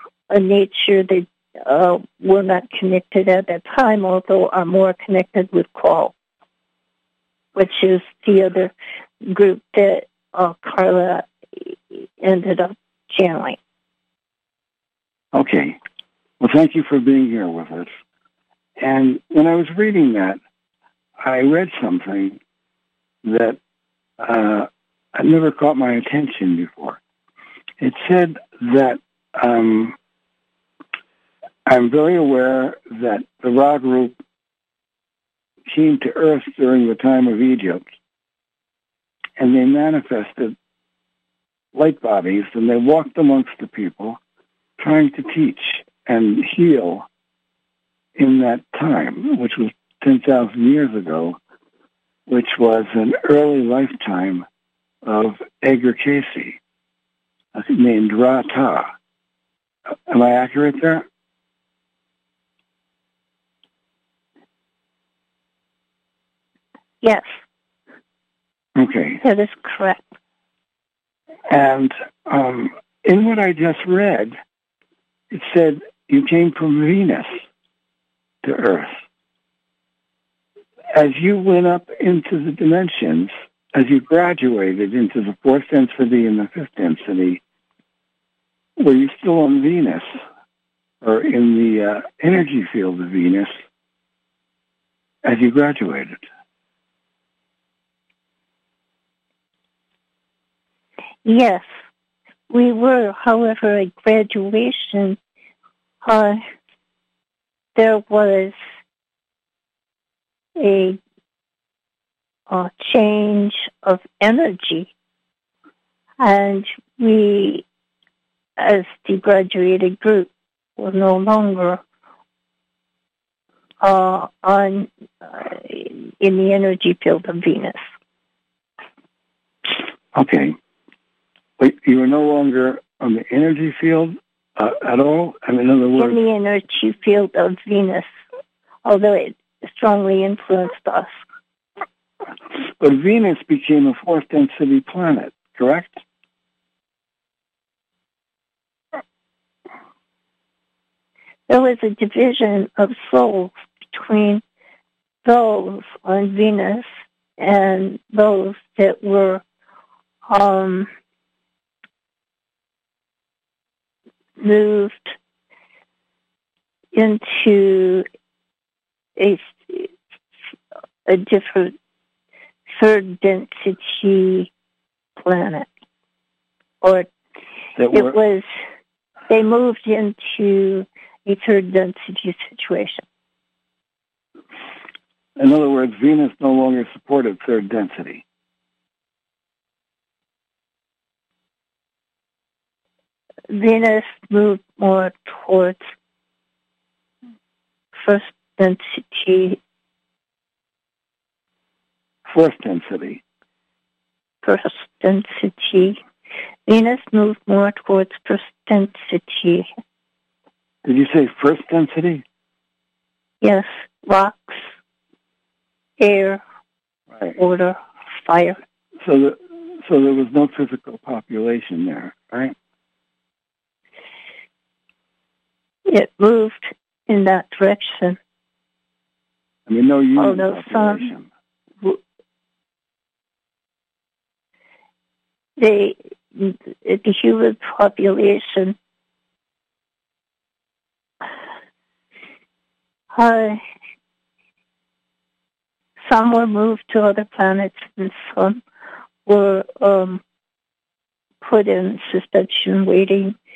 a nature that uh, were not connected at that time, although are more connected with Q'uo, which is the other group that uh, Carla ended up channeling. Okay. Well, thank you for being here with us. And when I was reading that, I read something that uh, had never caught my attention before. It said that um, I'm very aware that the Ra group came to Earth during the time of Egypt, and they manifested light bodies, and they walked amongst the people, trying to teach and heal in that time, which was 10,000 years ago, which was an early lifetime of Edgar Cayce named Ra-Ta. Am I accurate there? Yes. Okay. That is correct. And um, in what I just read, it said you came from Venus to Earth. As you went up into the dimensions, as you graduated into the fourth density and the fifth density, were you still on Venus or in the uh, energy field of Venus? as you graduated? Yes, we were. However, at graduation, uh, there was a, a change of energy, and we, as the graduated group, were no longer uh, on uh, in the energy field of Venus. Okay. But you are no longer on the energy field uh, at all? I mean, in other words, in the energy field of Venus, although it strongly influenced us. But Venus became a fourth density planet, correct? There was a division of souls between those on Venus and those that were um, moved into a, a different third density planet. Or it was, they moved into a third density situation. in other words, Venus no longer supported third density. Venus moved more towards first density, Fourth density. first density. Venus moved more towards first density. Did you say first density? Yes, rocks, air, Right. water, fire. So, the, so there was no physical population there, right? It moved in that direction. I mean, no human Although population. They, the human population, uh, some were moved to other planets and some were um, put in suspension waiting